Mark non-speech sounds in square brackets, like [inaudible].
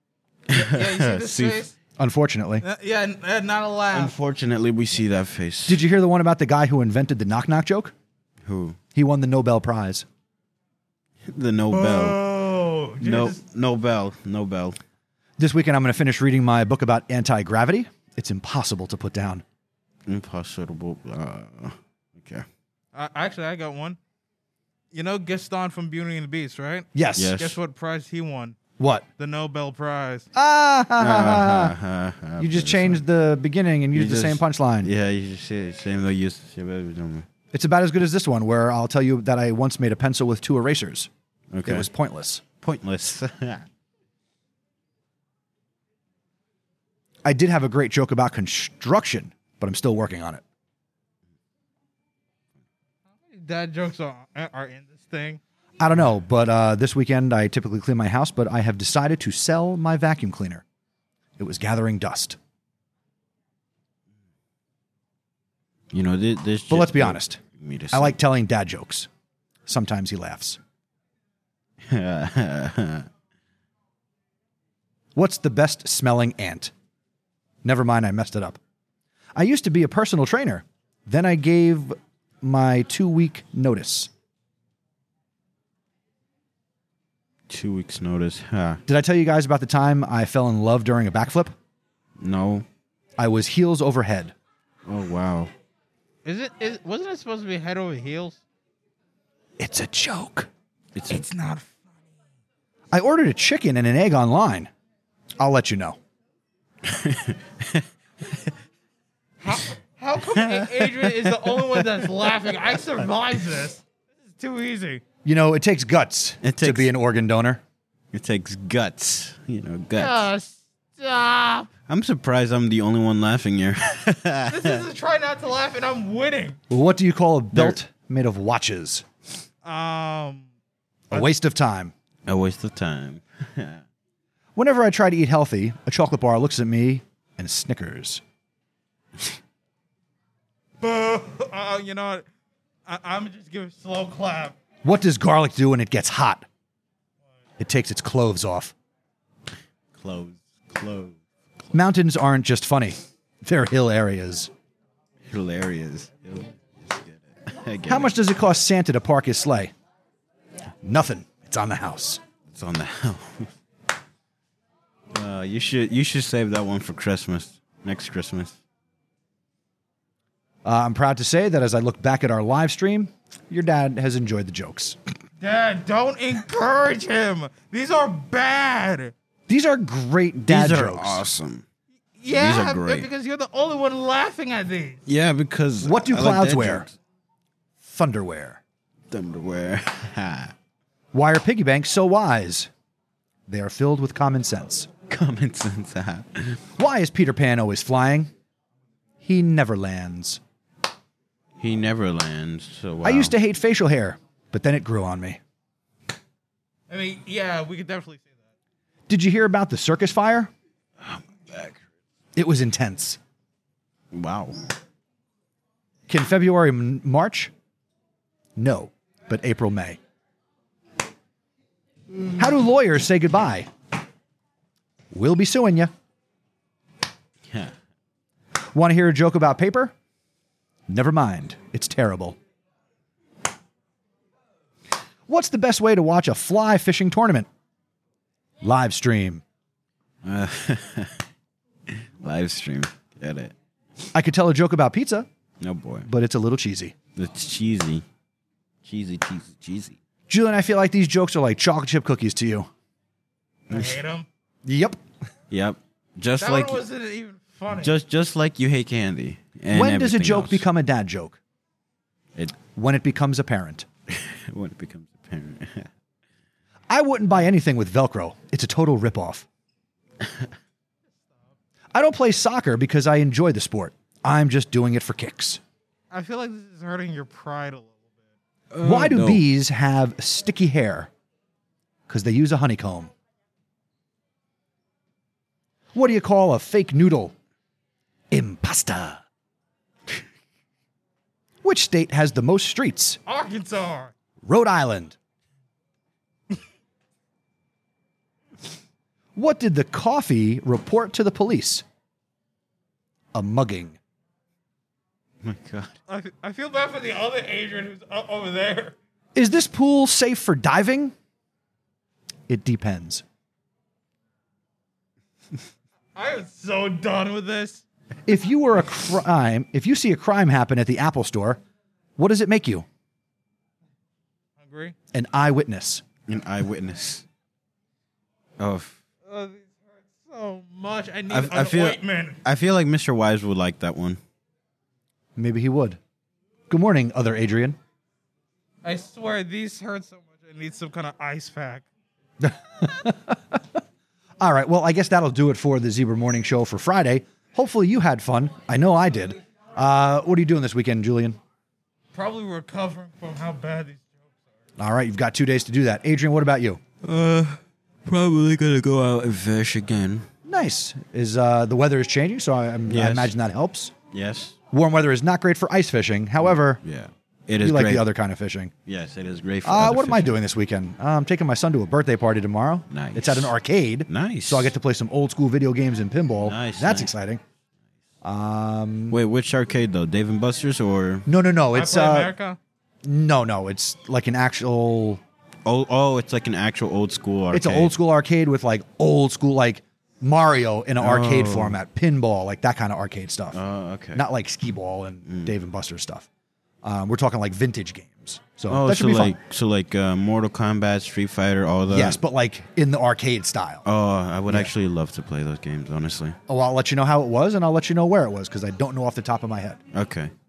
Yeah, you see this [laughs] See- face? Unfortunately. Uh, Yeah, n- uh, not a laugh. Unfortunately, we see that face. Did you hear the one about the guy who invented the knock knock joke? Who? He won the Nobel Prize. The Uh, Nobel. Oh, dude, No, this- Nobel. Nobel. This weekend, I'm going to finish reading my book about anti gravity. It's impossible to put down. Impossible. Uh, okay. Uh, actually, I got one. You know Gaston from Beauty and the Beast, right? Yes. Yes. Guess what prize he won? [laughs] What? The Nobel Prize. Ah, ha, ha, ha, ha. Uh, You just changed the beginning and used the just- same punchline. Yeah, you just say same though. You s- okay. It's about as good as this one, where I'll tell you that I once made a pencil with two erasers. It was pointless. pointless. [laughs] I did have a great joke about construction, but I'm still working on it. Dad jokes are, are in this thing. I don't know, but uh, this weekend I typically clean my house, but I have decided to sell my vacuum cleaner. It was gathering dust. you know this. this But ju- let's be honest. Me to I like telling dad jokes. Sometimes he laughs. say. What's the best smelling ant? Never mind, I messed it up. I used to be a personal trainer. Then I gave my two week notice. [laughs] Two weeks notice. Huh. Did I tell you guys about the time I fell in love during a backflip? No. I was heels over head. Oh wow. Is it? Is wasn't it supposed to be head over heels? It's a joke. It's, it's not. I ordered a chicken and an egg online. I'll let you know. How, how come [laughs] A- Adrian is the only one that's laughing? I survived this. This is too easy. You know, it takes guts It to takes- be an organ donor. It takes guts. You know guts. Oh, stop. I'm surprised I'm the only one laughing here. [laughs] This is a try not to laugh, and I'm winning. What do you call a belt made of watches? Um, A waste of time. a waste of time. Whenever I try to eat healthy, a chocolate bar looks at me and snickers. boo. Uh, you know what? I, I'm gonna just give a slow clap. What does garlic do when it gets hot? It takes its clothes off. Close. Close. Mountains aren't just funny, they're hill areas. Hilarious. Yo, just get it. [laughs] I get How it. much does it cost Santa to park his sleigh? Nothing. It's on the house. It's on the house. Uh, you should you should save that one for Christmas. Next Christmas. Uh, I'm proud to say that as I look back at our live stream, your dad has enjoyed the jokes. Dad, don't encourage him. These are bad. These are great dad These are jokes. awesome. Yeah, are great. because you're the only one laughing at these. Yeah, because What do I like clouds that wear? joke. Thunderwear. Them to wear. [laughs] Why are piggy banks so wise? They are filled with common sense. Common sense. ah. Why is Peter Pan always flying? He never lands. he never lands. So wow. I used to hate facial hair, but then it grew on me. I mean, yeah, we could definitely say that. Did you hear about the circus fire? It was intense. Wow. [laughs] Can February m- March? No, but April May. How do lawyers say goodbye? We'll be suing you. Yeah. Want to hear a joke about paper? Never mind. It's terrible. What's the best way to watch a fly fishing tournament? Live stream. Uh, live stream. Get it. I could tell a joke about pizza, No boy. but it's a little cheesy. It's cheesy. Cheesy, cheesy, cheesy. Julian, I feel like these jokes are like chocolate chip cookies to you. I hate him. Yep. Yep. Just That like one wasn't even funny. just just like you hate candy. And when does a everything joke else. become a dad joke? it When it becomes apparent. when it becomes apparent? [laughs] I wouldn't buy anything with Velcro. It's a total ripoff. [laughs] I don't play soccer because I enjoy the sport. I'm just doing it for kicks. I feel like this is hurting your pride a little bit. Why do no. bees have sticky hair? Because they use a honeycomb. What do you call a fake noodle? Impasta. [laughs] Which state has the most streets? Arkansas. Rhode Island. [laughs] What did the coffee report to the police? A mugging. my God. I, f- I feel bad for the other Adrian who's o- over there. Is this pool safe for diving? It depends. I am so done with this. If you were a crime, if you see a crime happen at the Apple store, what does it make you? Hungry? An eyewitness. An eyewitness of. Oh, these hurt so much. I need I, an I feel. ointment. I feel like Mr. Wise would like that one. Maybe he would. Good morning, other Adrian. I swear these hurt so much. I need some kind of ice pack. All right. Well, I guess that'll do it for the Zebra Morning Show for Friday. Hopefully, you had fun. I know I did. Uh, what are you doing this weekend, Julian? Probably recovering from how bad these All right, you've got two days to do that. Adrian, what about you? Uh, probably gonna go out and fish again. Nice. Is uh, the weather is changing, so I, I'm- I Yes. imagine that helps. Yes. Warm weather is not great for ice fishing. However, Yeah. It you is like great. the other kind of fishing. Yes, it is great. For Uh, other what am I fish. doing this weekend? Uh, I'm taking my son to a birthday party tomorrow. Nice. It's at an arcade. Nice. So I get to play some old school video games and pinball. Nice, That's nice. exciting. Wait, which arcade though? Dave and Buster's or No, no, no. It's I play uh, America. no, no. It's like an actual oh, oh, it's like an actual old school arcade. It's an old school arcade with like old school like Mario in an arcade Oh. format, pinball, like that kind of arcade stuff. Oh, okay. Mm. Not like skee ball and Dave and Buster stuff. Um, we're talking like vintage games. So oh, that should so be like fun. so like uh, Mortal Kombat, Street Fighter, all the yes, but like in the arcade style. Oh, I would actually love to play those games, honestly. oh, I'll let you know how it was and I'll let you know where it was because I don't know off the top of my head. Okay.